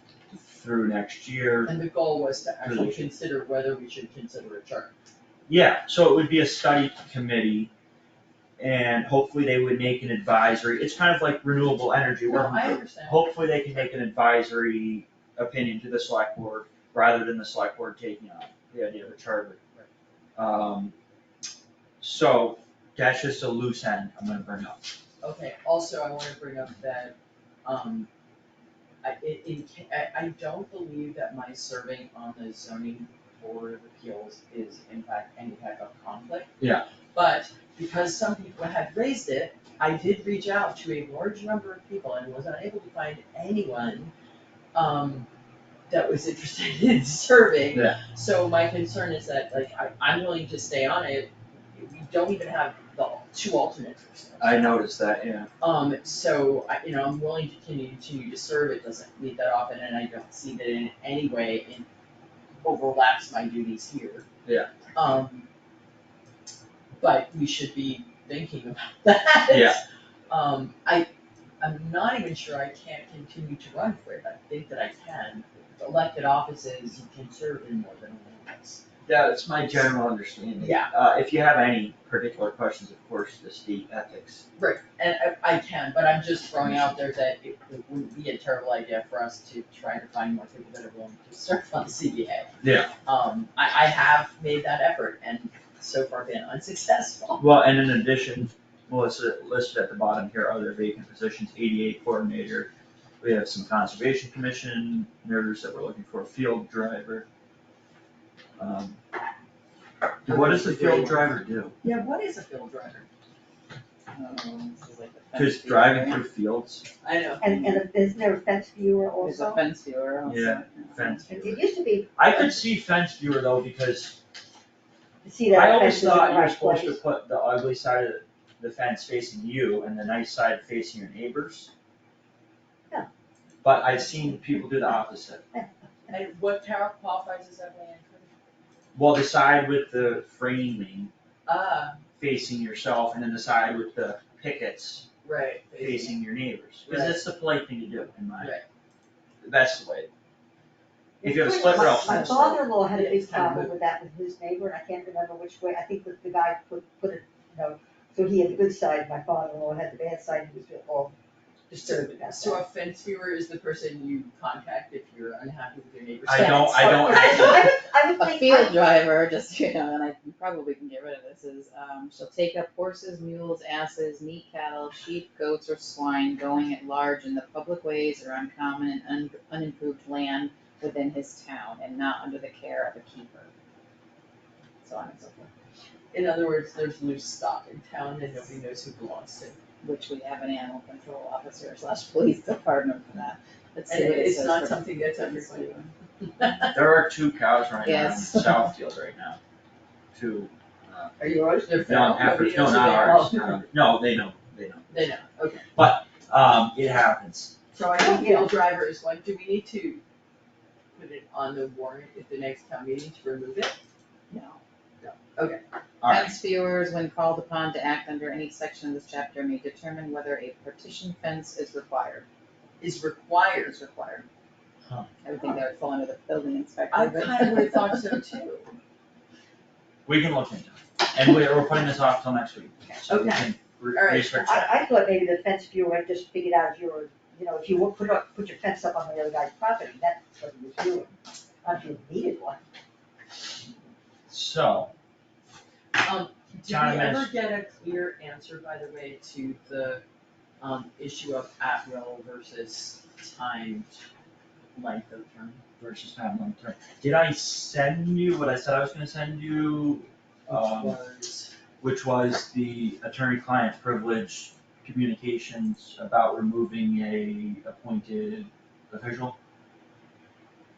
through next year. And the goal was to actually Really? consider whether we should consider a charter. Yeah, so it would be a study committee, and hopefully they would make an advisory, it's kind of like renewable energy, where No, I understand. hopefully they can make an advisory opinion to the select board, rather than the select board taking on the idea of a charter. Um, so, that's just a loose end I'm gonna bring up. Okay, also, I wanna bring up that, um, I, it, in, ca- I, I don't believe that my serving on the zoning board of appeals is in fact any type of conflict. Yeah. But because some people had raised it, I did reach out to a large number of people and was unable to find anyone, um, that was interested in serving. Yeah. So my concern is that, like, I, I'm willing to stay on it, we don't even have the two alternates or something. I noticed that, yeah. Um, so, I, you know, I'm willing to continue, continue to serve, it doesn't meet that often, and I don't see that in any way in overlaps my duties here. Yeah. Um, but we should be thinking about that. Yeah. Um, I, I'm not even sure I can't continue to run for it, I think that I can. Elected offices, you can serve in more than one office. Yeah, that's my general understanding. Yeah. Uh, if you have any particular questions, of course, this the ethics Right, and I, I can, but I'm just throwing out there that it it wouldn't be a terrible idea for us to try to find more people that are willing to serve on the CBA. Yeah. Um, I, I have made that effort and so far been unsuccessful. Well, and in addition, Melissa listed at the bottom here, other vacant positions, ADA coordinator. We have some conservation commission members that we're looking for, field driver. Um, What does the field driver do? Yeah, what is a field driver? Um, Just driving through fields, I know. And, and isn't there a fence viewer There's a also? fence viewer also. Yeah. fence It viewer. used to be, I could see fence viewer though, because see I that always fence is in the thought you were right supposed to place. put the ugly side of the fence facing you and the nice side facing your neighbors. Yeah. But I've seen people do the opposite. And what tower qualifies as that land? Well, the side with the framing Ah, facing yourself, and then the side with the pickets right. facing your neighbors, because that's the polite thing to do, in my. Right. That's the way. If you have a split My- rail My fence, though, father-in-law had a It's big kind of problem with that with his neighbor, and I can't remember which way, I think that the guy put, put it, you know, so he had the good side, my father-in-law had the bad side, he was all disturbed about So that. a fence viewer is the person you contact if you're unhappy with your neighbor's I don't- I don't- So I would, I would A think, field I- driver, just, you know, and I probably can get rid of this, is, um, shall take up horses, mules, asses, meat cattle, sheep, goats, or swine going at large in the public ways or on common and un- unimproved land within his town and not under the care of a keeper. So on and so forth, In other words, there's loose stock in town and nobody knows who belongs to it. which we have an animal control officer slash police department for that. Let's see And what it it's says not for- something that's under Fence viewer. there are two cows running around in Yes. Southfield right now. Two, uh, Are yours? They're no, feral, heifers, nobody no, knows who not they are. ours, Oh. no, no, they know, they know. They know, okay. Um, it happens, So I Oh, think field driver is one, do we need to put it on the warrant at the next town meeting to remove it? No. alright, Fence viewers, when called upon to act under any section of this chapter, may determine whether a partition fence is required, Is required. is required. Huh. I would think that would fall under the building inspector, I but- kind of would have thought so too. we can look into it, and we're, we're putting this off till next week, so we Okay. can re- Alright. research that. I, I thought maybe the fence viewer had just figured out if you were, you know, if you would put up, put your fence up on the other guy's property, that's what he was doing. Not if you needed one. So, Um, did Town we ever adminis- get a clear answer, by the way, to the, um, issue of at-will versus timed length of term? versus time long term. Did I send you what I said I was gonna send you? Which Um, was, which was the attorney-client privilege communications about removing a appointed official?